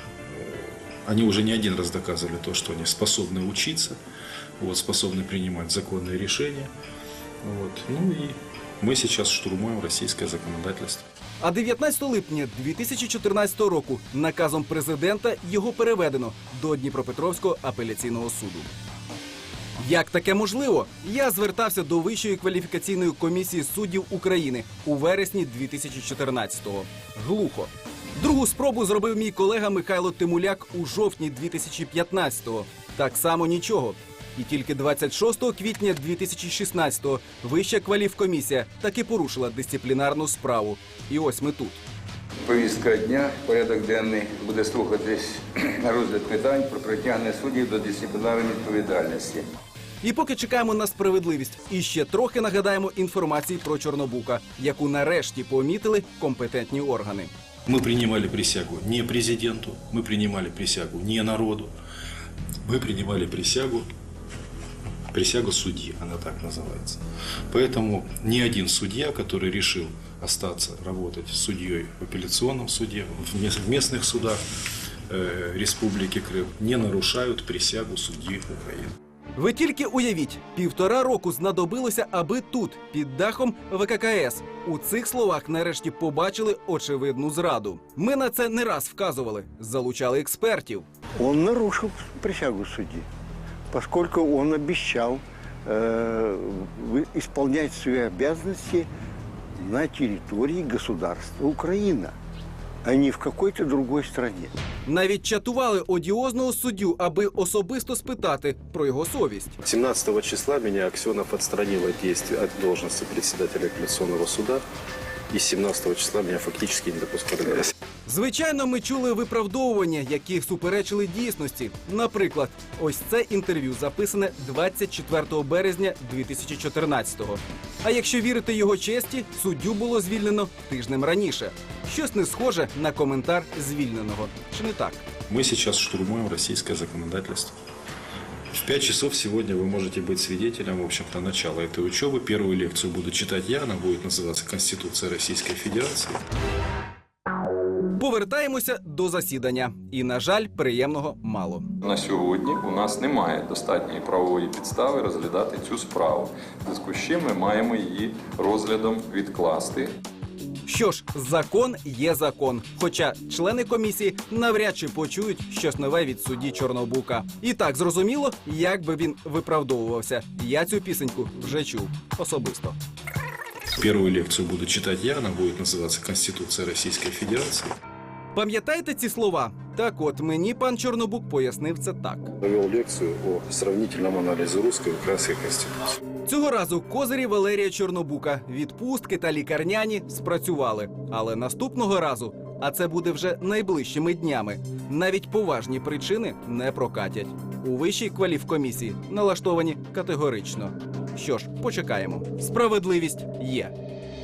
е, вже не один раз доказували то, что они способны учиться, вот, способны принимать законные ну и мы сейчас штурмуем российское законодательство. А 19 липня 2014 року наказом президента його переведено до Дніпропетровського апеляційного суду. Як таке можливо? Я звертався до Вищої кваліфікаційної комісії суддів України у вересні 2014-го. Глухо. Другу спробу зробив мій колега Михайло Тимуляк у жовтні 2015-го. Так само нічого. І тільки 26 квітня 2016-го вища кваліфкомісія таки порушила дисциплінарну справу. І ось ми тут. Повістка дня, порядок денний буде слухатись розгляд питань про притягнення суддів до дисциплінарної відповідальності. І поки чекаємо на справедливість, і ще трохи нагадаємо інформації про Чорнобука, яку нарешті помітили компетентні органи. Ми приймали присягу не президенту, ми приймали присягу не народу, ми приймали присягу Присяга судьи, она так называется. Поэтому ни один судья, который решил остаться работать судьей в апелляционном суде, в местных судах э, Республики Крым, не нарушают присягу судьи Украины. Ви тільки уявіть, півтора року знадобилося, аби тут, під дахом ВККС, у цих словах нарешті побачили очевидну зраду. Ми на це не раз вказували, залучали експертів. Он нарушив присягу судді поскольку он обещал э, исполнять свои обязанности на территории государства Украина, а не в какой-то другой стране. Навіть чатували одіозного суддю, аби особисто спитати про його совість. 17 числа меня Аксенов отстранил от действия от должности председателя апелляционного суда. И 17 числа меня фактически не допускали. Звичайно, ми чули виправдовування, які суперечили дійсності. Наприклад, ось це інтерв'ю записане 24 березня 2014-го. А якщо вірити його честі, суддю було звільнено тижнем раніше. Щось не схоже на коментар звільненого. Чи не так? Мы сейчас штурмуем российское законодательство. 5 часов сегодня вы можете быть свидетелем, в общем-то, начала этой учебы. Первую лекцию буду читать я, она будет называться «Конституция Российской Федерации». Повертаємося до засідання, і на жаль, приємного мало на сьогодні. У нас немає достатньої правової підстави розглядати цю справу. В зв'язку з чим ми маємо її розглядом відкласти. Що ж, закон є закон. Хоча члени комісії навряд чи почують щось нове від судді Чорнобука. І так зрозуміло, як би він виправдовувався. Я цю пісеньку вже чув особисто. Первую лекцию буду читать я, она будет называться «Конституция Российской Федерации». Пам'ятаєте ці слова? Так от мені пан Чорнобук пояснив це так. Провел лекцию о сравнительном анализе русской и украинской конституции. Цього разу козирі Валерія Чорнобука, відпустки та лікарняні спрацювали. Але наступного разу, а це буде вже найближчими днями, навіть поважні причини не прокатять. У вищій кваліфкомісії налаштовані категорично. Що ж, почекаємо. Справедливість є.